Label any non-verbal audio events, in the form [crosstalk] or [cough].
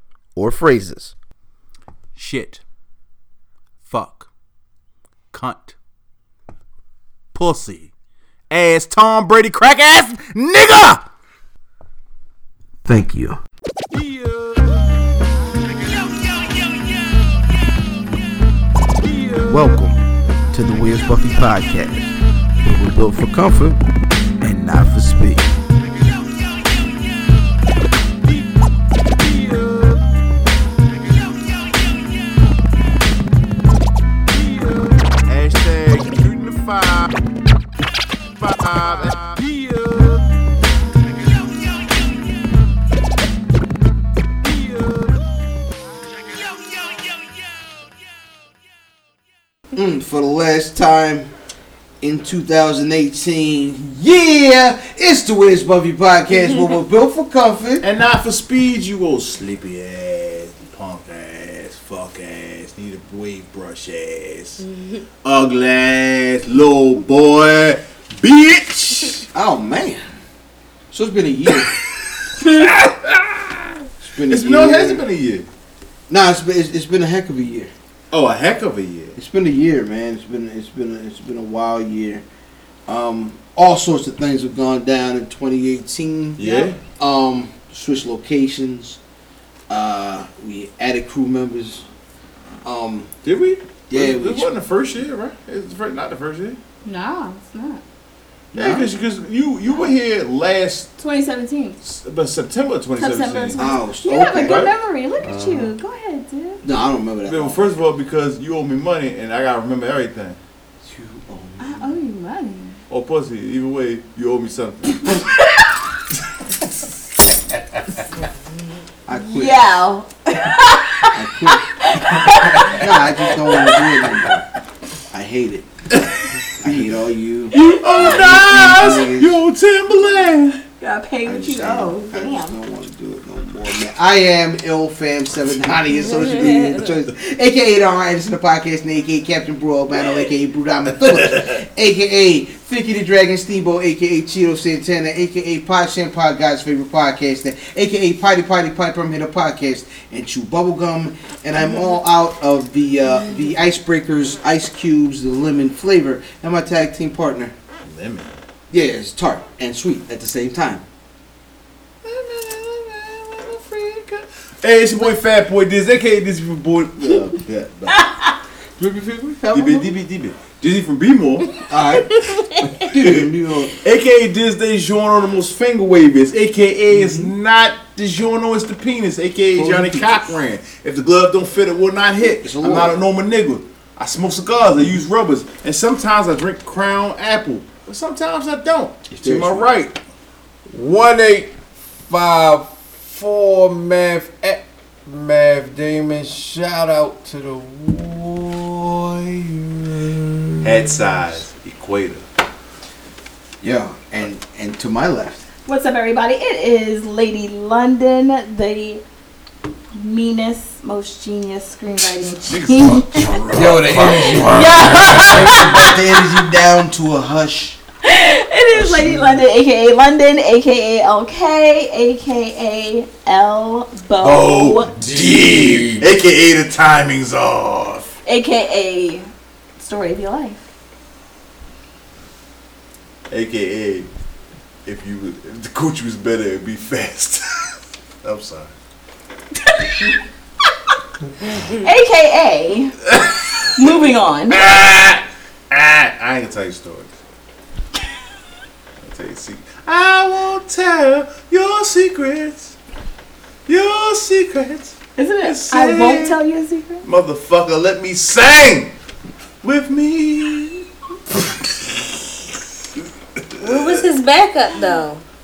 or phrases. Shit. Fuck. Cunt. Pussy. Ass Tom Brady crack ass nigga! Thank you. Welcome to the Where's Buffy podcast, where we're built for comfort and not for speed. Hashtag shooting the five. Five. Yeah. Mm, for the last time in 2018, yeah, it's the Where's Buffy podcast, where we're built for comfort. And not for speed, you old sleepy ass, punk ass, fuck ass, need a wave brush [laughs] ass, ugly ass, little boy, bitch. Oh man, so it's been a year. [laughs] it's been a It's year. no, it hasn't been a year. Nah, it's been, it's, it's been a heck of a year. Oh, a heck of a year. It's been a year, man. It's been it's been a, it's been a wild year. Um, all sorts of things have gone down in 2018. Yeah. Um, switched locations. Uh, we added crew members. Um, Did we? Yeah, it, we- it wasn't the first year, right? It was the first, not the first year. No, it's not. Yeah, nah. because you you were here last 2017. s- but September 2017. September oh, so- You have a okay. Uh, good Right. memory. Look at you. Go ahead, dude. No, I don't remember that. Well, first of all, because you owe me money and I gotta remember everything. You owe me. I owe Oh, you money. Or pussy, either way, you owe me something. I quit. Yeah. I quit. nah, I just don't want to do it anymore. I hate it. I hate all you. [laughs] you owe Niggas. Nas! You owe Timberland! Gotta pay I what just, you I owe. don't- I just Damn. don't want to do it no more, man. I am IlFam790 in social media [laughs] the choice, aka Don Anderson, the podcast, and aka Captain Bro Albano, aka Brew Diamond [laughs] Phillips, aka Ficky the Dragon Steamboat, aka Cheeto Santana, aka Pod Sham Pod God's favorite podcaster, aka Potty Potty Piper, I'm here to podcast and chew bubblegum. And I'm all out of the uh, the icebreakers, ice cubes, the lemon flavor, and my tag team partner. Lemon. Yeah, it's tart and sweet at the same time. Hey, it's your boy Fat Boy Diz, aka Dizzy from Boy. Uh, [laughs] yeah, nah. DB, DB, DB. Dizzy from B-More. Alright. Dude, New York. AKA this day genre the most finger waviest. AKA it's not the genre, it's the penis. AKA Oh, Johnny the Cochran. If the glove don't fit, it will not hit. It's a I'm law. not a normal nigga. I smoke cigars, I use rubbers, and sometimes I drink Crown Apple, but sometimes I don't. to my different. right, One eight five four math at math Damon. Shout out to the warrior. head size equator. Yeah, and and to my left. What's up, everybody? It is Lady London, the meanest, most genius [laughs] screenwriting. genius. Yo, the [laughs] energy. Got the energy down to a hush. It is Lady London, aka London, aka LK, aka Elbow, D. AKA the timing's off. aka Story of Your Life. AKA if you would, if the coochie was better, it'd be fast. [laughs] I'm sorry. AKA [laughs] Moving On. Ah, I ain't gonna tell you stories. I'll tell you secrets. I won't tell your secrets. Your secrets. Isn't it? Yes, I won't sir. tell you a secret. Motherfucker, let me sing with me. What was his backup though?